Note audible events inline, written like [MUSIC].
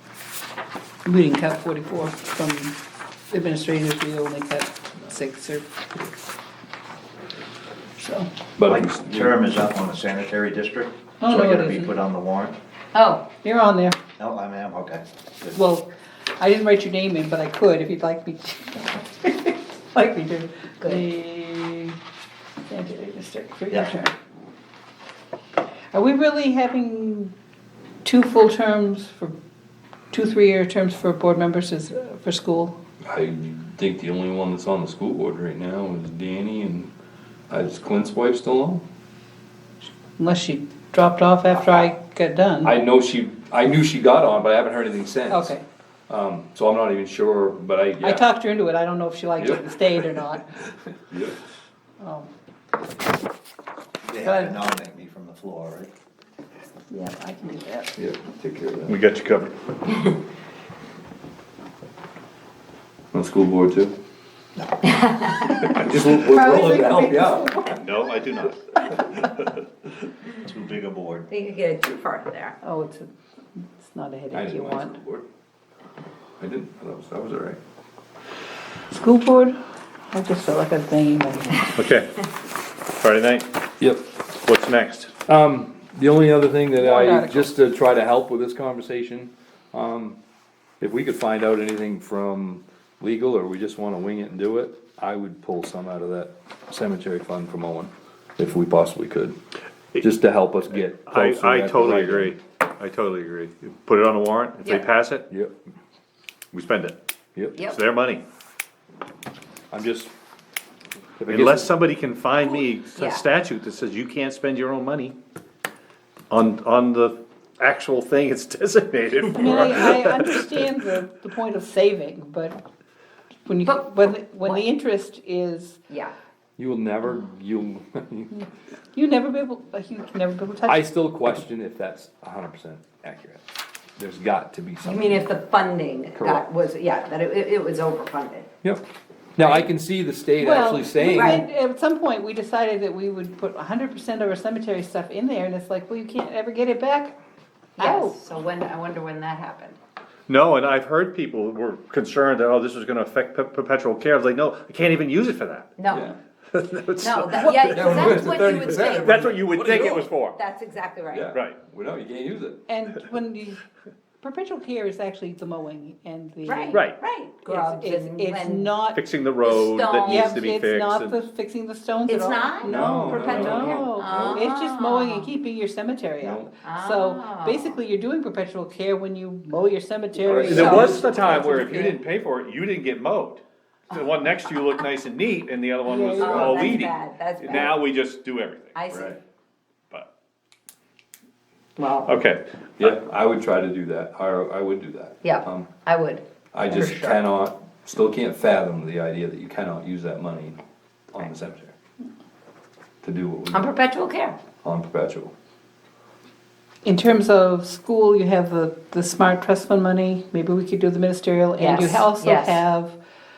We didn't cut forty-four from administrators, we only cut six or. So, But Mike's term is up on the sanitary district, Oh, no, so I it gotta be isn't. put on the warrant. oh, you're on there. No, I am, okay. Good. Well, I didn't write your name in, but I could if you'd like me to. [LAUGHS] Like me to. Good. The sanitary district for your Yeah. term. Are we really having two full terms for, two three-year terms for board members is, uh, for school? I think the only one that's on the school board right now is Danny and, uh, is Clint's wife still on? Unless she dropped off after I got done. I know she, I knew she got on, but I haven't heard anything since. Okay, Um, so I'm not even sure, but I, yeah. I talked her into it, I don't know if she liked it Yeah. and stayed or [LAUGHS] not. Yeah. Oh, They have to nominate me from the floor, right? yeah, I can do that. Yeah, take care of that. We got you covered. On school [LAUGHS] board too? I just, no, Probably willing to could help be- you out. I do not. Too big a board. You could get it too far there. Oh, it's, a- it's not a I headache you didn't mind want. school board. I didn't, I was, I was all right. School board, I just felt like I was [LAUGHS] banging my head. Okay. Friday night, Yep. what's next? Um, the only other thing that Warrant I, article. just to try to help with this conversation, um, if we could find out anything from legal, or we just wanna wing it and do it, I would pull some out of that cemetery fund from Owen, if we possibly could, just to help us get. I, closer I at the totally right agree. end. I totally agree. You Put it on a warrant, if they Yeah. pass it, Yep, we spend it. yep, Yep. It's their money. I'm just. if it gets- Unless somebody can find me Yeah. a statute that says you can't spend your own money on, on the actual thing it's [LAUGHS] designated I mean, for. I, I understand the, the point of saving, but when you, But- when, the- when the interest is, Yeah. You will never, you'll, you never be able, like, you can never be able to [LAUGHS] I touch. it. still question if that's hundred percent accurate, there's got to be You something. mean if the funding Correct. got, was, yeah, that it, it was overfunded. Yep, now I can see the state Well, actually saying. Right, at some point, we decided that we would put hundred percent of our cemetery stuff in there, and it's like, well, you can't ever get it back. Ow. Yes, Oh. so when, I wonder when that happened. No, and I've heard people were concerned that, oh, this was gonna affect pe- perpetual care. I was like, no, I can't even use it for that. [LAUGHS] Yeah. No, That's- no, [LAUGHS] that, yeah, 'cause that's what you would think. That's what you would are you think it doing? was for. That's exactly Yeah. right. Right. Well, no, you can't use it. And when the perpetual care is actually the mowing and the. Right, Right. right. It's, Grubs it's, and it's when- not, Fixing the road that stone. needs yeah, to be it's fixed. not the and- fixing the stones at It's all. not? Ah. No, Perpetual care? No, it's just mowing and keeping your cemetery up. So Oh. basically, you're doing perpetual care when you mow your cemetery. There up. was a time where if you Yeah. didn't pay for it, you didn't get mowed. The one next to you looked nice and neat and the other one was Yeah. Oh, all that's weedy. bad, that's bad. Now we just do everything, I see. but, Well, okay. Yeah, I would try to do that, I, I would do that. yeah, Um, I would. I just sure. cannot, still can't fathom the idea that you cannot use that money on the cemetery. To do what On we, perpetual care. on perpetual. In terms of school, you have the, the smart trust fund money, maybe we could do the ministerial, and you Yes, also yes. have